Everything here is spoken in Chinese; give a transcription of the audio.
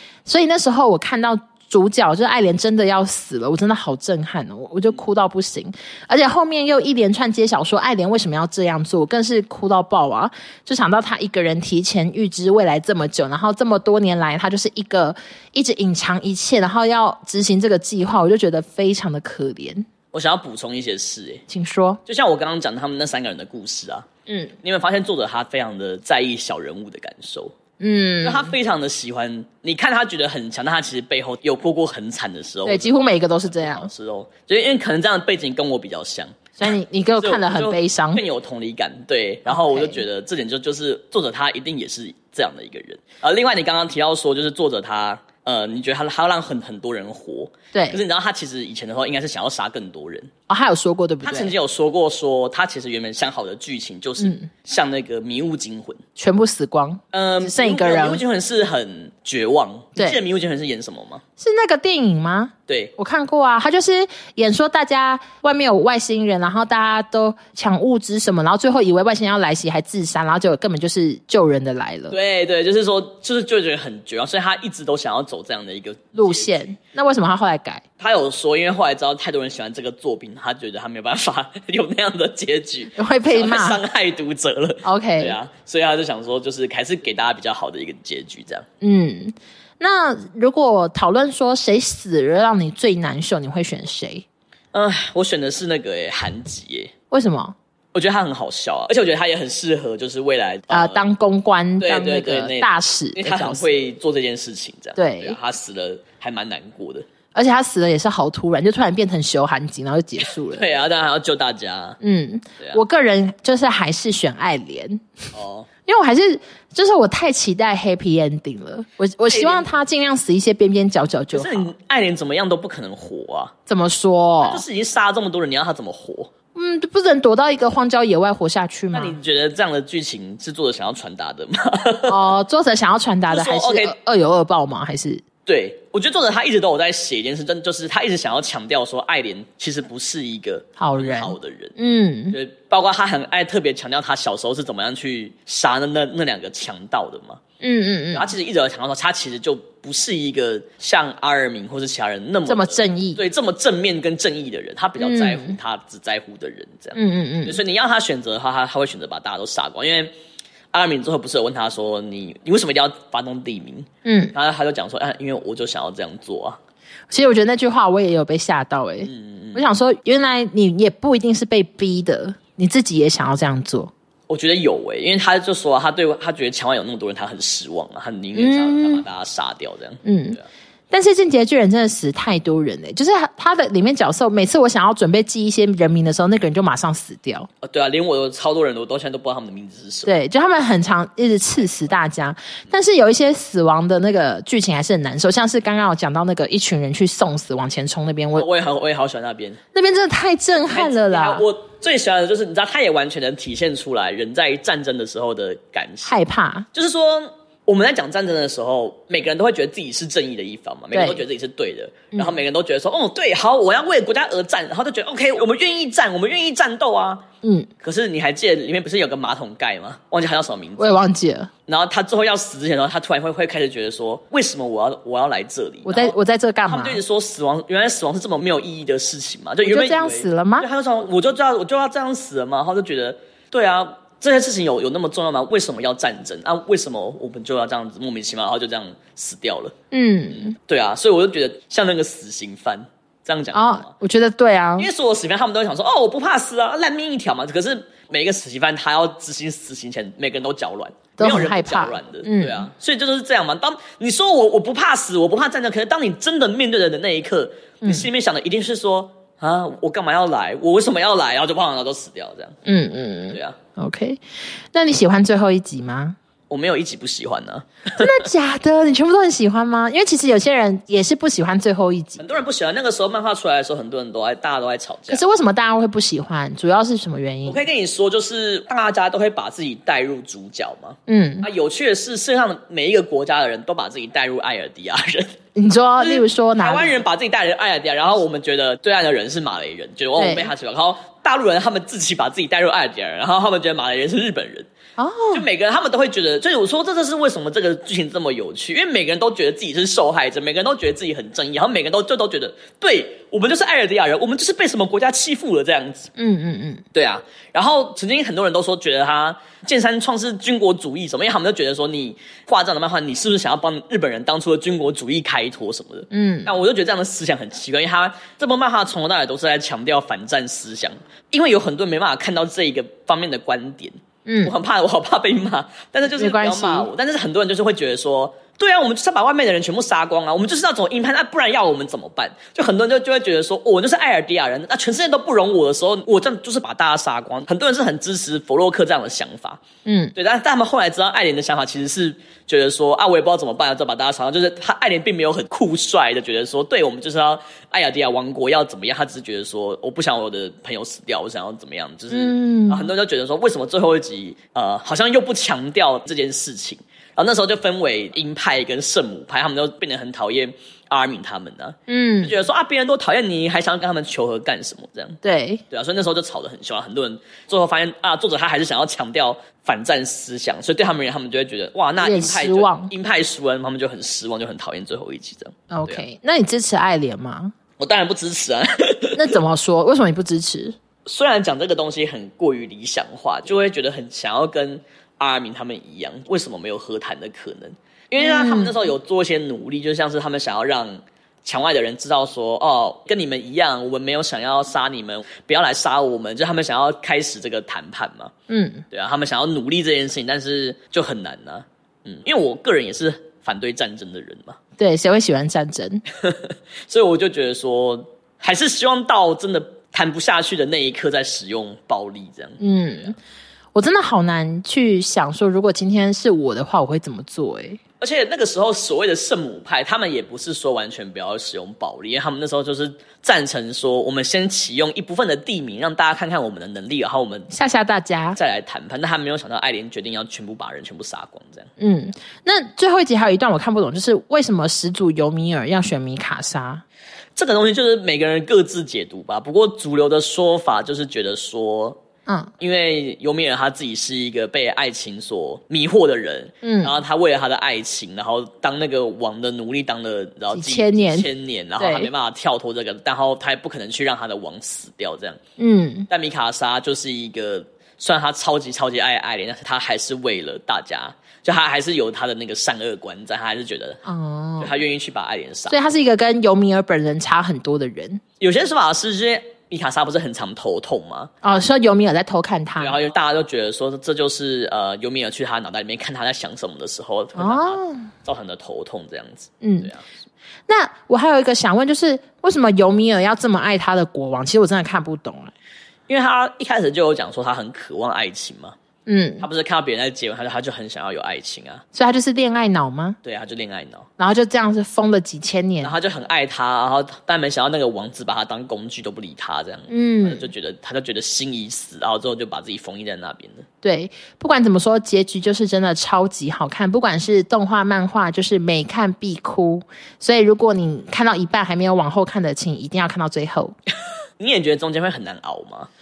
所以那时候我看到主角就是爱莲真的要死了，我真的好震撼哦，我我就哭到不行。而且后面又一连串揭晓说爱莲为什么要这样做，我更是哭到爆啊！就想到她一个人提前预知未来这么久，然后这么多年来她就是一个一直隐藏一切，然后要执行这个计划，我就觉得非常的可怜。我想要补充一些事、欸，请说，就像我刚刚讲他们那三个人的故事啊，嗯你有没有发现作者他非常的在意小人物的感受？因为嗯，他非常的喜欢，你看他觉得很强，但他其实背后有过过很惨的时候，对，几乎每一个都是这样，时候，就是因为可能这样的背景跟我比较像，所以你你给我所以看了很就悲伤更。有同理感。对，然后 OK 我就觉得这点就就是作者他一定也是这样的一个人。呃，另外你刚刚提到说，就是作者他呃，你觉得他他让很很多人活，对可是，你知道他其实以前的话应该是想要杀更多人。哦，他有说过对不他曾对？经有说过说，他其实原本想好的剧情就是像那个《迷雾惊魂》。全部死光，嗯，嗯只剩一个人迷雾惊魂是很绝望。你对记得迷雾惊魂是演什么吗？是那个电影吗？对，我看过啊，他就是演说大家外面有外星人，然后大家都抢物资什么，然后最后以为外星人要来袭还自杀，然后结果根本就是救人的来了对对，就是说，就是就觉得很绝望，所以他一直都想要走这样的一个路结局。线。那为什么他后来改？他有说，因为后来知道太多人喜欢这个作品，他觉得他没有办法 有那样的结局，会被骂 伤害读者了。 OK 对啊，所以他就想说，就是还是给大家比较好的一个结局，这样。嗯，那如果讨论说谁死了让你最难受，你会选谁？嗯、我选的是那个诶，韩吉诶，为什么？我觉得他很好笑啊，而且我觉得他也很适合，就是未来呃，当公关、对当那对对个那大使因的为他角很色，会做这件事情，这样。对啊他死了还蛮难过的。而且他死了也是好突然，就突然变成修寒景，然后就结束了。 对啊，但还要救大家嗯对啊，我个人就是还是选爱莲。哦。因为我还是就是我太期待 happy ending 了，我我希望他尽量死一些边边角角就可好是。你爱莲怎么样都不可能活啊！怎么说就？是已经杀了这么多人，你让他怎么活？嗯，不能躲到一个荒郊野外活下去那吗？你觉得这样的剧情是作者想要传达的吗？ 哦，作者想要传达的还是就说 OK 恶恶有恶报吗？还是对，我觉得作者他一直都有在写一件事，真就是他一直想要强调说，爱莲其实不是一个好人？好的人。嗯，对，包括他很爱特别强调他小时候是怎么样去杀那那那两个强盗的嘛。嗯嗯嗯，他其实一直有强调说，他其实就不是一个像阿尔敏或是其他人那么这么的正义。对这么正面跟正义的人，他比较在乎他只在乎的人这样。嗯嗯嗯，所以你让他选择的话，他他会选择把大家都杀光，因为阿尔敏最后不是有问他说你你为什么一定要发动地名？嗯，然后他就讲说啊，因为我就想要这样做啊。其实我觉得那句话我也有被吓到诶、嗯我想说，原来你也不一定是被逼的，你自己也想要这样做。我觉得有诶、因为他就说啊他对他觉得墙外有那么多人，他很失望啊，他宁愿想要想把大家杀掉这样。嗯对啊，但是《进击的巨人》真的死太多人了、欸就是他的里面角色，每次我想要准备记一些人名的时候，那个人就马上死掉。哦对啊，连我有超多人，我到现在都不知道他们的名字是什么。对，就他们很常一直刺死大家，但是有一些死亡的那个剧情还是很难受，像是刚刚我讲到那个一群人去送死往前冲那边，我我也很我也好喜欢那边，哎那边真的太震撼了啦，我最喜欢的就是你知道，他也完全能体现出来人在战争的时候的感想。害怕，就是说，我们在讲战争的时候，每个人都会觉得自己是正义的一方嘛，每个人都觉得自己是对的，嗯然后每个人都觉得说，哦，对，好，我要为国家而战，然后就觉得 OK，我们愿意战，我们愿意战斗啊。嗯，可是你还记得里面不是有个马桶盖吗？忘记他叫什么名字。我也忘记了，然后他最后要死之前，然后他突然会会开始觉得说，为什么我要我要来这里？我在然后我在这干他嘛们就？一直说死亡，原来死亡是这么没有意义的事情嘛？就原就本以这样为死了吗对，他就说我就这样，我就要这样死了嘛。然后就觉得，对啊，这件事情有有那么重要吗？为什么要战争啊？为什么我们就要这样子莫名其妙，然后就这样死掉了？嗯，对啊，所以我就觉得像那个死刑犯这样讲好吗哦，我觉得对啊因，为所有死刑犯他们都会想说，哦，我不怕死啊，烂命一条嘛。可是每一个死刑犯他要执行死刑前，每个人都脚软，都没有很人害不脚怕软的，嗯对啊。所以这就是这样嘛。当你说我我不怕死，我不怕战争，可是当你真的面对人的那一刻，嗯你心里面想的一定是说。啊！我干嘛要来？我为什么要来？然后就砰，然后都死掉，这样嗯嗯对啊。嗯，OK，那你喜欢最后一集吗？我没有一集不喜欢呢、啊真的假的？你全部都很喜欢吗？因为其实有些人也是不喜欢最后一集，很多人不喜欢。那个时候漫画出来的时候，很多人都爱，大家都爱吵架可。是为什么大家会不喜欢？主要是什么原我因？可以跟你说，就是大家都会把自己带入主角嘛。嗯，啊，有趣的是，世界上每一个国家的人都把自己带入艾尔迪亚人，你说，例如说哪台里湾人把自己带入艾尔迪亚，然后我们觉得对岸的人是马来人，觉得哦对我被他欺负，然后大陆人他们自己把自己带入艾尔迪亚人，然后他们觉得马来人是日本 人，哦，就每个人他们都会觉得，所以我说这就是为什么这个剧情这么有趣，因为每个人都觉得自己是受害者，每个人都觉得自己很正义，然后每个人都就都觉得对我们就是艾尔迪亚人，我们就是被什么国家欺负了这样子。嗯嗯嗯，对啊，然后曾经很多人都说，觉得他剑三创是军国主义什么，因为他们就觉得说，你画这样的漫画，你是不是想要帮日本人当初的军国主义开脱什么的？嗯那我就觉得这样的思想很奇怪，因为他这部漫画从头到尾都是在强调反战思想，因为有很多人没办法看到这一个方面的观点。我嗯，很怕，我好怕被骂，但是就是没不关要骂系我。但是很多人就是会觉得说，对啊，我们就是要把外面的人全部杀光啊，我们就是要走硬派，那不然要我们怎么办？就很多人就就会觉得说，哦我就是艾尔迪亚人，那全世界都不容我的时候，我这样就是把大家杀光。很多人是很支持弗洛克这样的想法，嗯，对，但但他们后来知道艾莲的想法其实是觉得说啊，我也不知道怎么办，就把大家杀光。就是他艾莲并没有很酷帅的觉得说，对我们就是要艾尔迪亚王国要怎么样，他只是觉得说我不想我的朋友死掉，我想要怎么样，就是、嗯啊很多人就觉得说，为什么最后一集呃好像又不强调这件事情？然后那时候就分为鹰派跟圣母派，他们都变得很讨厌阿尔敏他们呢、就嗯，觉得说啊，别人都讨厌你，还想要跟他们求和干什么这样？对，对啊，所以那时候就吵得很凶啊，很多人最后发现啊，作者他还是想要强调反战思想，所以对他们而言，他们就会觉得哇，那有点鹰派失望就鹰派输了，他们就很失望，就很讨厌最后一集这样。 OK，、那你支持爱莲吗？ 我当然不支持啊， 那怎么说？为什么你不支持？虽然讲这个东西很过于理想化，就会觉得很想要跟阿明他们一样，为什么没有和谈的可能？因为嗯呢，他们那时候有做一些努力，就像是他们想要让墙外的人知道说，哦，跟你们一样，我们没有想要杀你们，不要来杀我们，就他们想要开始这个谈判嘛。嗯，对啊，他们想要努力这件事情，但是就很难呐、嗯，因为我个人也是反对战争的人嘛，对，谁会喜欢战争？所以我就觉得说，还是希望到真的谈不下去的那一刻再使用暴力这样。嗯，我真的好难去想说，如果今天是我的话，我会怎么做、欸？哎，而且那个时候所谓的圣母派，他们也不是说完全不要使用暴力，因为他们那时候就是赞成说，我们先启用一部分的地名，让大家看看我们的能力，然后我们吓吓大家。再来谈判。但他没有想到，艾琳决定要全部把人全部杀光这样。嗯，那最后一集还有一段我看不懂，就是为什么始祖尤米尔要选米卡莎？这个东西就是每个人各自解读吧。不过主流的说法就是觉得说，嗯因为尤米尔他自己是一个被爱情所迷惑的人，嗯然后他为了他的爱情，然后当那个王的奴隶当了然后几千年几千年，然后他对没办法跳脱这个，然后他也不可能去让他的王死掉这样。嗯但米卡莎就是一个，虽然他超级超级爱爱莲，但是他还是为了大家，就他还是有他的那个善恶观在，他还是觉得哦，他愿意去把爱莲杀。所以他是一个跟尤米尔本人差很多的人有些说法是，因为米卡莎不是很常头痛吗？哦，说尤米尔在偷看他然后大家都觉得说，这就是呃尤米尔去他脑袋里面看他在想什么的时候，会让他哦，造成的头痛这样子。嗯对。啊，那我还有一个想问，就是为什么尤米尔要这么爱他的国王？其实我真的看不懂哎、因为他一开始就有讲说他很渴望爱情嘛，嗯，他不是看到别人在结婚，他就他就很想要有爱情啊，所以他就是恋爱脑吗？对啊，他就恋爱脑，然后就这样子疯了几千年然。后他就很爱他，然后但没想到那个王子把他当工具都不理他这样，嗯，就觉得他就觉得心已死，然后之后就把自己封印在那边了。对，不管怎么说，结局就是真的超级好看，不管是动画、漫画，就是每看必哭。所以如果你看到一半还没有往后看的，请一定要看到最后。你也觉得中间会很难熬吗？